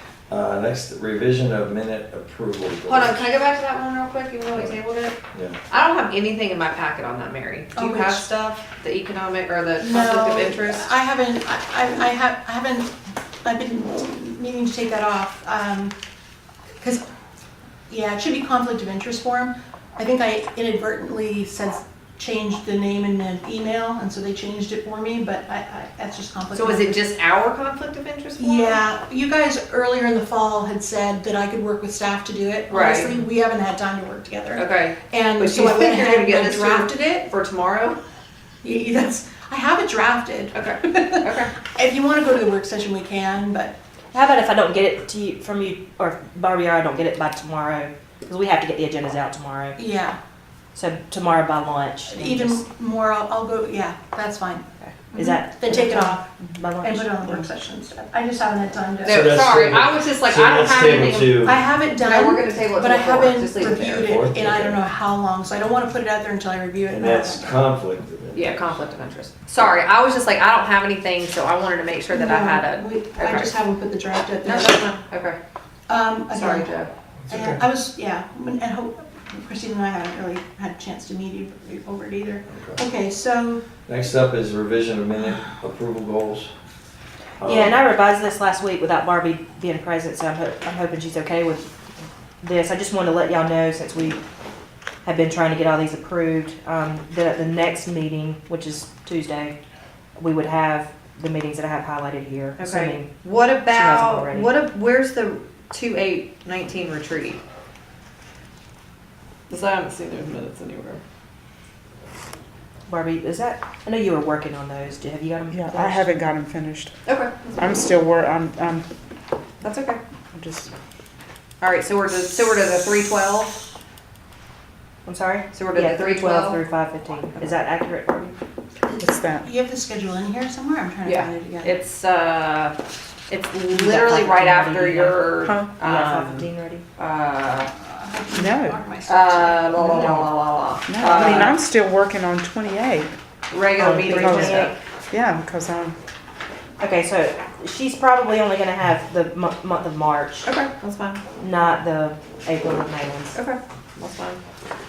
Uh, next, revision of minute approval. Hold on, can I go back to that one real quick, even though we tabled it? Yeah. I don't have anything in my packet on that, Mary. Do Oh, you which- have stuff, the economic or the conflict No, of interest? I haven't, I, I- I have, I haven't, I've been meaning to take that off, um, cause, yeah, it should be conflict of interest form. I think I inadvertently sent, changed the name in an email, and so they changed it for me, but I, I, that's just conflict. So of is it interest. just our conflict of interest form? Yeah, you guys earlier in the fall had said that I could work with staff to do it. Right. Honestly, we haven't had time to work together. Okay, And But so you I went think you're ahead gonna get and this through? drafted it. for tomorrow? Yeah, That's, I have it drafted. Okay, okay. If you want to go to the work session, we can, but How about if I don't get it to you from you or if Barbie or I don't get it by tomorrow because we have to get the agendas out tomorrow. yeah, So tomorrow by lunch. then even just- more, I'll, I'll go, yeah, that's fine. okay. is that Then take it off by lunch? and put it on the work session instead. I just haven't had time to, So No, that's sorry, table- I was just like, So I don't that's have table anything. two. I have it No, we're done, gonna table it but I till four, haven't just leave it there. reviewed it and I Okay. don't know how long, so I don't want to put it out there until I review it. And I don't that's know. conflict of interest. Yeah, conflict of interest. Sorry, I was just like, I don't have anything, so I wanted to make sure that I had No, a. we- I okay. just haven't put the draft out No, there. no, no, okay, Um, sorry, again, Joe. It's okay. and I was, yeah, and hope, Christine and I haven't really had a chance to meet you over it either. Okay. Okay, so, Next up is revision of minute approval goals. Um, Yeah, and I revised this last week without Barbie being present, so I'm, ho- I'm hoping she's okay with this. I just wanted to let y'all know since we have been trying to get all these approved, um, that at the next meeting, which is Tuesday, we would have the meetings that I have highlighted here. Okay, assuming- what about, already. what, a- where's the two eight nineteen retreat? Cause I haven't seen those minutes anywhere. Barbie, is that, I know you were working on those. Do- Have you got them? Yeah, I finished? haven't got them finished. Okay, I'm still wor, I'm, I'm that's okay. just, Alright, so we're to, so we're to the three twelve, I'm sorry? so we're to Yeah, the three twelve. through five fifteen. Is that accurate, Barbie? what's that? you have the schedule in here somewhere? I'm trying to Yeah, find it again. It's, uh, it's literally right after your, Huh? Yeah, five um, fifteen already. uh, No, uh, la la la la la la. no, I mean, Uh, I'm still working on twenty-eight. Regular Oh, meeting. three minutes. twenty-eight. Yeah, because I'm, Okay, so she's probably only gonna have the mo- month of March, Okay, that's fine, not the April and May ones. okay, that's fine.